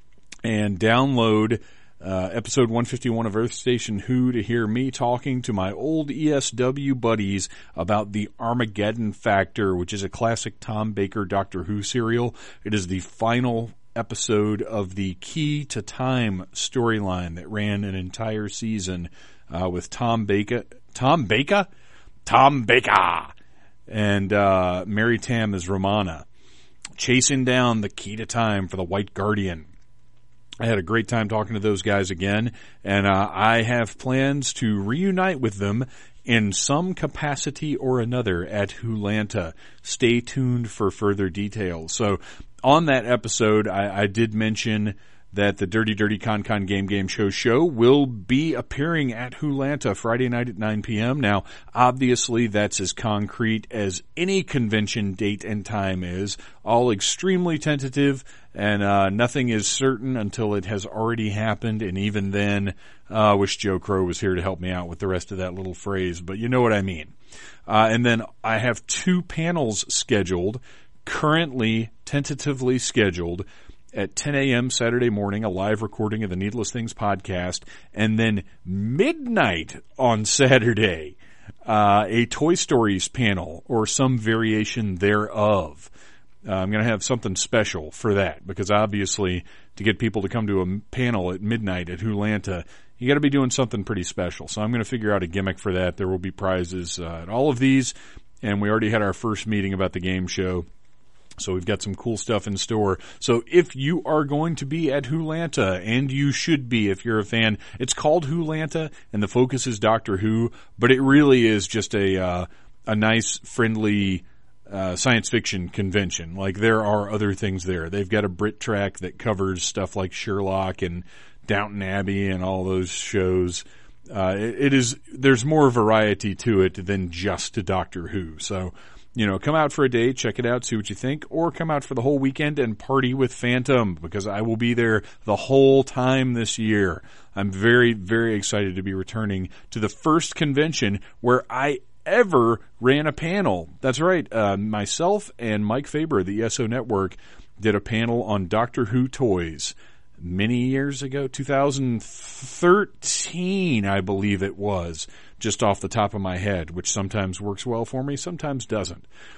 and download uh, episode 151 of Earth Station Who to hear me talking to my old ESW buddies about the Armageddon Factor, which is a classic Tom Baker Doctor Who serial. It is the final episode of the Key to Time storyline that ran an entire season uh, with Tom Baker. Tom Baker? Tom Baker! And uh, Mary Tam is Romana, chasing down the key to time for the White Guardian. I had a great time talking to those guys again, and uh, I have plans to reunite with them in some capacity or another at Hulanta. Stay tuned for further details. So, on that episode, I, I did mention that the Dirty Dirty Con Con Game Game Show show will be appearing at Hulanta Friday night at 9 p.m. Now, obviously that's as concrete as any convention date and time is, all extremely tentative and uh, nothing is certain until it has already happened. And even then, uh, I wish Joe Crow was here to help me out with the rest of that little phrase, but you know what I mean. Uh, and then I have two panels scheduled, currently tentatively scheduled at 10 a.m. Saturday morning, a live recording of the Needless Things podcast, and then midnight on Saturday, uh, a Toy Stories panel or some variation thereof. Uh, I'm going to have something special for that because obviously to get people to come to a panel at midnight at Hulanta, you got to be doing something pretty special. So I'm going to figure out a gimmick for that. There will be prizes uh, at all of these, and we already had our first meeting about the game show. So we've got some cool stuff in store. So if you are going to be at Hulanta, and you should be if you're a fan, it's called Hulanta, and the focus is Doctor Who, but it really is just a uh, a nice, friendly uh, science fiction convention. Like there are other things there. They've got a Brit track that covers stuff like Sherlock and Downton Abbey and all those shows. Uh, it, it is there's more variety to it than just Doctor Who. So you know, come out for a day, check it out, see what you think, or come out for the whole weekend and party with Phantom because I will be there the whole time this year. I'm very, very excited to be returning to the first convention where I ever ran a panel. That's right. Uh, myself and Mike Faber, the ESO Network, did a panel on Doctor Who toys many years ago, 2013, I believe it was, just off the top of my head, which sometimes works well for me, sometimes doesn't.